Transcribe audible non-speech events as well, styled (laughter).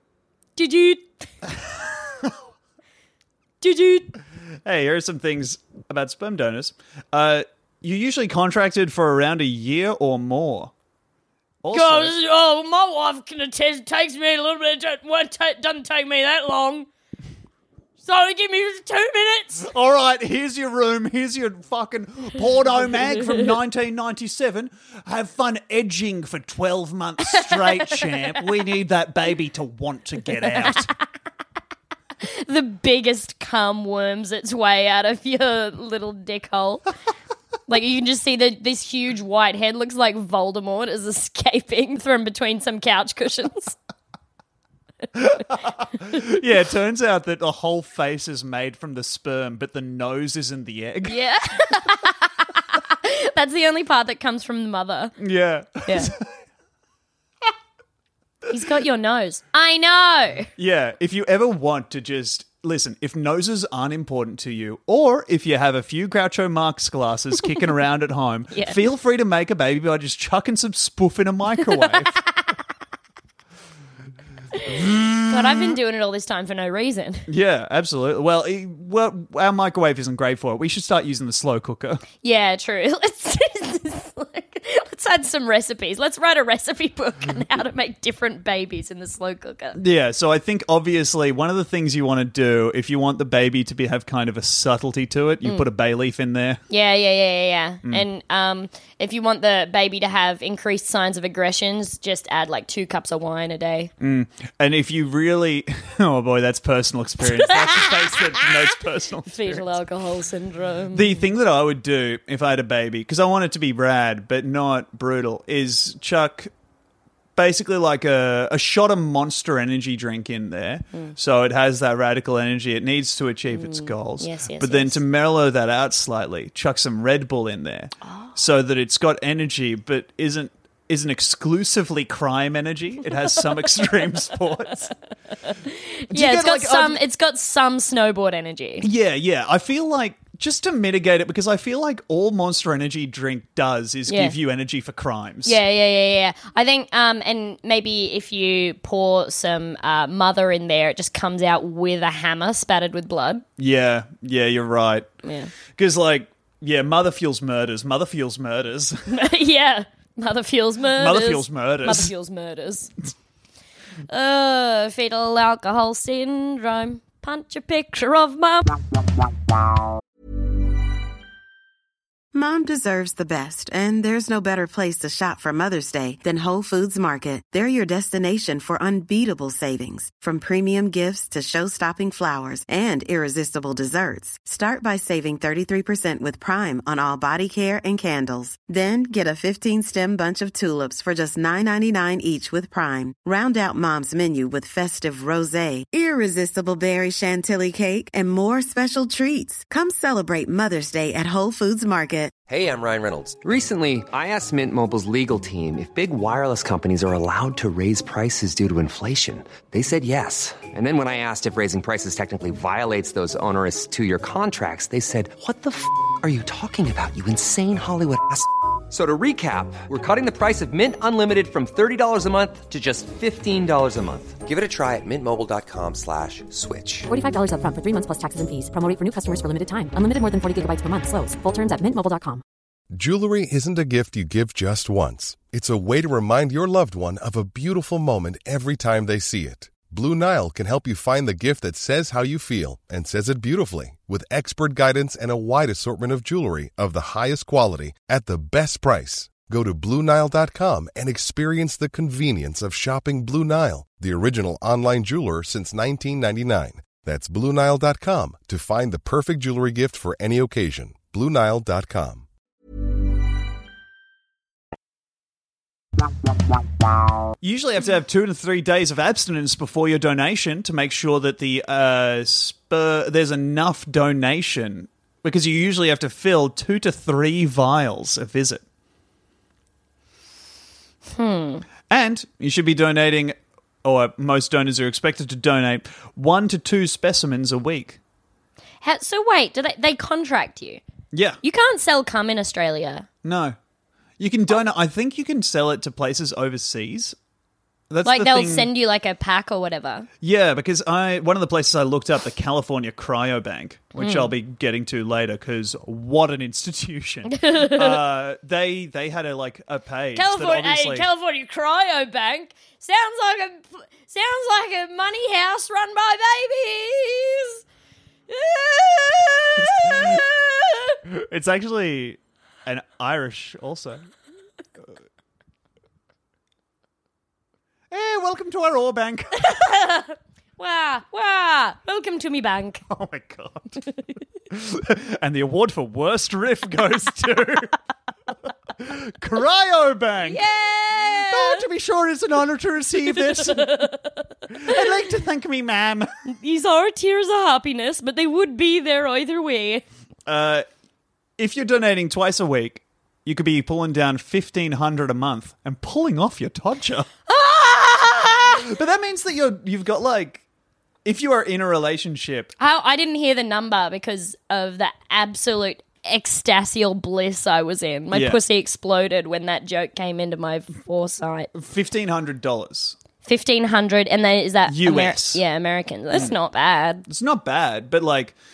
Did (laughs) you? Did you? Hey, here are some things about sperm donors. Uh, you usually contracted for around a year or more. Also, Goes, oh, my wife can attest, takes me a little bit, it won't ta- doesn't take me that long. So give me two minutes. all right, here's your room. Here's your fucking porno (laughs) mag from 1997. Have fun edging for 12 months (laughs) straight, champ. We need that baby to want to get out. (laughs) The biggest cum worms its way out of your little dick hole. (laughs) like you can just see that this huge white head looks like Voldemort is escaping from between some couch cushions. Yeah, it turns out that the whole face is made from the sperm, but the nose is in the egg. Yeah. (laughs) That's the only part that comes from the mother. (laughs) Yeah. Yeah. He's got your nose. I know. Yeah. If you ever want to just listen, if noses aren't important to you, or if you have a few Groucho Marx glasses (laughs) kicking around at home, Yeah. feel free to make a baby by just chucking some spoof in a microwave. (laughs) God, I've been doing it all this time for no reason. yeah, absolutely. Well, it, well, our microwave isn't great for it. We should start using the slow cooker. (laughs) Yeah, true. (laughs) Let's just, like, let's add some recipes. Let's write a recipe book on how to make different babies in the slow cooker. Yeah, so I think obviously one of the things you want to do if you want the baby to be have kind of a subtlety to it, you put a bay leaf in there. Yeah, yeah, yeah, yeah, Mm. yeah. And um, if you want the baby to have increased signs of aggressions, just add like two cups of wine a day. Mm. And if you really, (laughs) oh boy, that's personal experience. That's the face that knows personal experience. Fetal alcohol syndrome. The thing that I would do if I had a baby, because I want it to be rad but not brutal, is chuck basically like a, a shot of monster energy drink in there. Mm. So it has that radical energy it needs to achieve its goals. Yes, yes, but then yes. to mellow that out slightly, chuck some Red Bull in there Ah. so that it's got energy but isn't isn't exclusively crime energy. It has some (laughs) extreme sports. yeah, it's get, got like, some. um, it's got some snowboard energy. Yeah, yeah. I feel like just to mitigate it because I feel like all Monster Energy drink does is Yeah. give you energy for crimes. Yeah, yeah, yeah, yeah. I think, um, and maybe if you pour some uh, mother in there, it just comes out with a hammer spattered with blood. yeah, yeah. You're right. Yeah, Because like, yeah, mother fuels murders. Mother fuels murders. (laughs) yeah. Mother fuels murders. mother fuels murders. Mother fuels murders. (laughs) uh, fetal alcohol syndrome. Punch a picture of my. Mom deserves the best, and there's no better place to shop for Mother's Day than Whole Foods Market. They're your destination for unbeatable savings, from premium gifts to show-stopping flowers and irresistible desserts. Start by saving 33% with Prime on all body care and candles. Then get a 15-stem bunch of tulips for just $9.99 each with Prime. Round out Mom's menu with festive rosé, irresistible berry chantilly cake, and more special treats. Come celebrate Mother's Day at Whole Foods Market. Hey, I'm Ryan Reynolds. Recently, I asked Mint Mobile's legal team if big wireless companies are allowed to raise prices due to inflation. They said yes. And then when I asked if raising prices technically violates those onerous two year contracts, they said, What the f are you talking about, you insane Hollywood ass? f- So to recap, we're cutting the price of Mint Unlimited from $30 a month to just $15 a month. Give it a try at mintmobile.com slash switch. $45 upfront for three months plus taxes and fees. Promo rate for new customers for limited time. Unlimited more than 40 gigabytes per month. Slows. Full terms at mintmobile.com. Jewelry isn't a gift you give just once. It's a way to remind your loved one of a beautiful moment every time they see it. Blue Nile can help you find the gift that says how you feel and says it beautifully with expert guidance and a wide assortment of jewelry of the highest quality at the best price. Go to BlueNile.com and experience the convenience of shopping Blue Nile, the original online jeweler since 1999. That's BlueNile.com to find the perfect jewelry gift for any occasion. BlueNile.com. You usually have to have two to three days of abstinence before your donation to make sure that the uh, spur there's enough donation because you usually have to fill two to three vials a visit. Hmm. And you should be donating, or most donors are expected to donate one to two specimens a week. Ha- so wait, do they they contract you? Yeah. You can't sell cum in Australia. Oh. no. You can donate. I think you can sell it to places overseas. That's like the they'll thing- send you like a pack or whatever. Yeah, because I one of the places I looked up the California Cryobank, which Hmm. I'll be getting to later, because what (laughs) an institution! uh, they they had a like a page. that California, obviously- California Cryo Bank sounds like a sounds like a money house run by (laughs) babies. (laughs) It's actually an Irish also. hey, welcome to our ore bank. (laughs) wow, wow! Welcome to me bank. oh my god. and the award for worst riff (laughs) goes to Cryobank. Yeah. Oh, to be sure, it's an honor to receive this. I'd like to thank me, ma'am. (laughs) These are tears of happiness, but they would be there either (laughs) way. Uh, if you're donating twice a week, you could be pulling down fifteen hundred a month and pulling off your todger. but that means that you're you've got like, if you are in a relationship, How I didn't hear the number because of the absolute extasial bliss I was in. My Yeah. pussy exploded when that joke came into my foresight. fifteen hundred dollars. Fifteen hundred, and then is that US. yeah, Americans. That's not bad. It's not bad, but like,